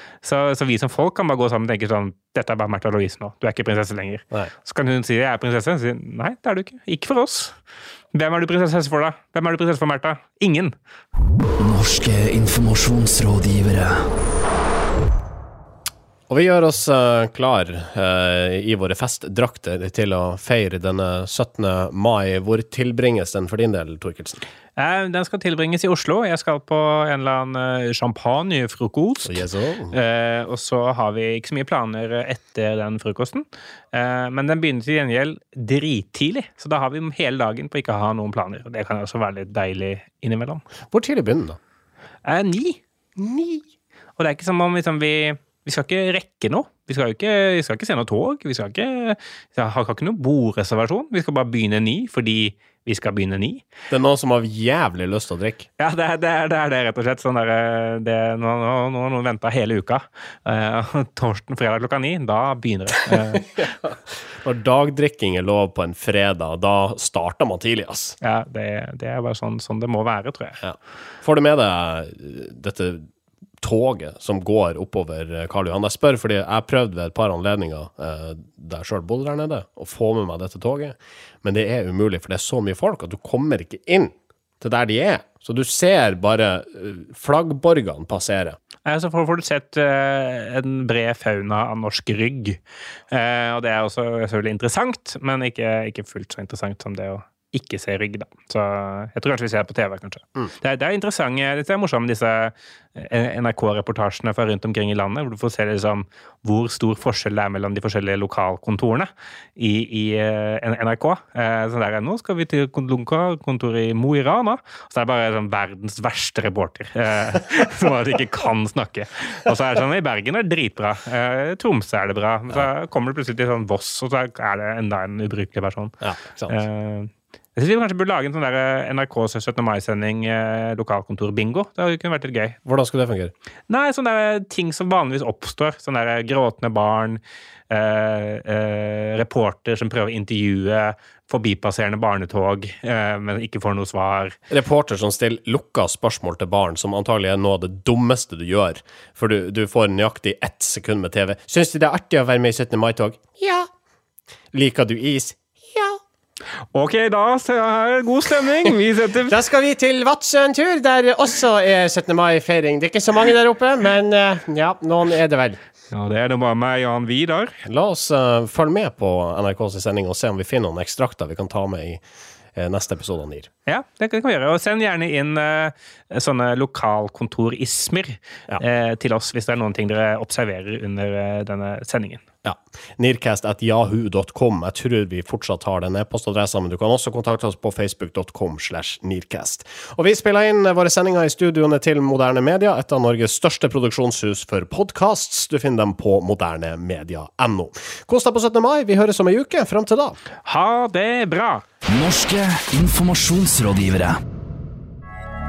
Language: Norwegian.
Så, så vi som folk kan bare gå sammen og tenke sånn Dette er bare Märtha Louise nå. Du er ikke prinsesse lenger. Nei. Så kan hun si jeg er prinsesse. Og si nei, det er du ikke. Ikke for oss. Hvem er du prinsesse for, da? Hvem er du prinsesse for, Märtha? Ingen. Norske informasjonsrådgivere. Og vi gjør oss eh, klar eh, i våre festdrakter til å feire denne 17. mai. Hvor tilbringes den for din del, Torkelsen? Eh, Den skal tilbringes i Oslo. Jeg skal på en eller annen champagnefrokost. Yes, oh. Eh, og så har vi ikke så mye planer etter den frokosten. Eh, men den begynner til gjengjeld drittidlig, så da har vi hele dagen på ikke å ha noen planer. Det kan også være litt deilig innimellom. Hvor tidlig begynner den, da? Ni. Ni. Og det er ikke som om liksom, vi vi skal ikke rekke noe. Vi skal, ikke, vi skal ikke se noe tog. Vi skal ikke, vi har ikke noen bordreservasjon. Vi skal bare begynne ni fordi vi skal begynne ni. Det er noen som har jævlig lyst til å drikke. Ja, det er det, er, det, er det rett og slett. Sånn der, eh, det, nå, nå, nå har noen venta hele uka. Uh, torsdag, fredag klokka ni, da begynner det. Eh, Når dagdrikking er lov på en fredag, da starter man tidlig, ass. ja, det, det er bare sånn, sånn det må være, tror jeg. Ja. Får du med deg dette toget som går oppover eh, Karl Johan. Jeg spør fordi jeg prøvde ved et par anledninger eh, der sjøl bodde der nede, å få med meg dette toget, men det er umulig, for det er så mye folk at du kommer ikke inn til der de er. Så du ser bare eh, flaggborgene passere. Eh, Så får du sett eh, en bred fauna av norsk rygg. Og det er også selvfølgelig interessant, men ikke, ikke fullt så interessant som det å ikke se rygg, da. Så jeg tror kanskje vi ser det på TV, kanskje. Det, er, det er interessant, det er morsomt, disse eh, NRK-reportasjene fra rundt omkring i landet, hvor du får se liksom hvor stor forskjell det er mellom de forskjellige lokalkontorene i, i eh, NRK. Så sånn der, nå skal vi til kontoret i Mo i Rana, så er det bare sånn verdens verste reporter, eh, som at ikke kan snakke. Og så er det sånn, i Bergen er det dritbra, eh, Tromsø er det bra, så kommer det plutselig til sånn Voss, og så er det enda en ubrukelig versjon. Ja, ikke sant? Eh, jeg synes vi kanskje burde lage en sånn der eh, NRK 17. mai-sending, eh, lokalkontor-bingo. Det kunne vært litt gøy. Hvordan skulle det fungere? Nei, sånne der ting som vanligvis oppstår. Sånne der gråtende barn, eh, eh, reporter som prøver å intervjue forbipasserende barnetog, eh, men ikke får noe svar. Reporter som stiller lukka spørsmål til barn, som antagelig er noe av det dummeste du gjør, for du, du får nøyaktig ett sekund med TV. Syns du det er artig å være med i 17. mai-tog? Ja. Liker du is? Ja. Ok, da ser er det god stemning. Vi setter Da skal vi til Vadsø en tur, der også er 17. mai-feiring. Det er ikke så mange der oppe, men eh, ja, noen er det vel. Ja, det er det bare meg og han Vidar. La oss uh, følge med på NRKs sending og se om vi finner noen ekstrakter vi kan ta med i neste episode av NIR. Ja, det kan vi gjøre. Og send gjerne inn eh, sånne lokalkontorismer Ja. eh, til oss hvis det er noen ting dere observerer under eh, denne sendingen. Ja. Nearcast.jahu.com. Jeg tror vi fortsatt har den e-postadressen, men du kan også kontakte oss på facebook.com slash nearcast. Og vi spiller inn våre sendinger i studioene til Moderne Media, et av Norges største produksjonshus for podcasts. Du finner dem på modernemedia.no. Kos deg på 17. mai. Vi høres om ei uke. Fram til da. Ha det bra! Norske informasjonsrådgivere.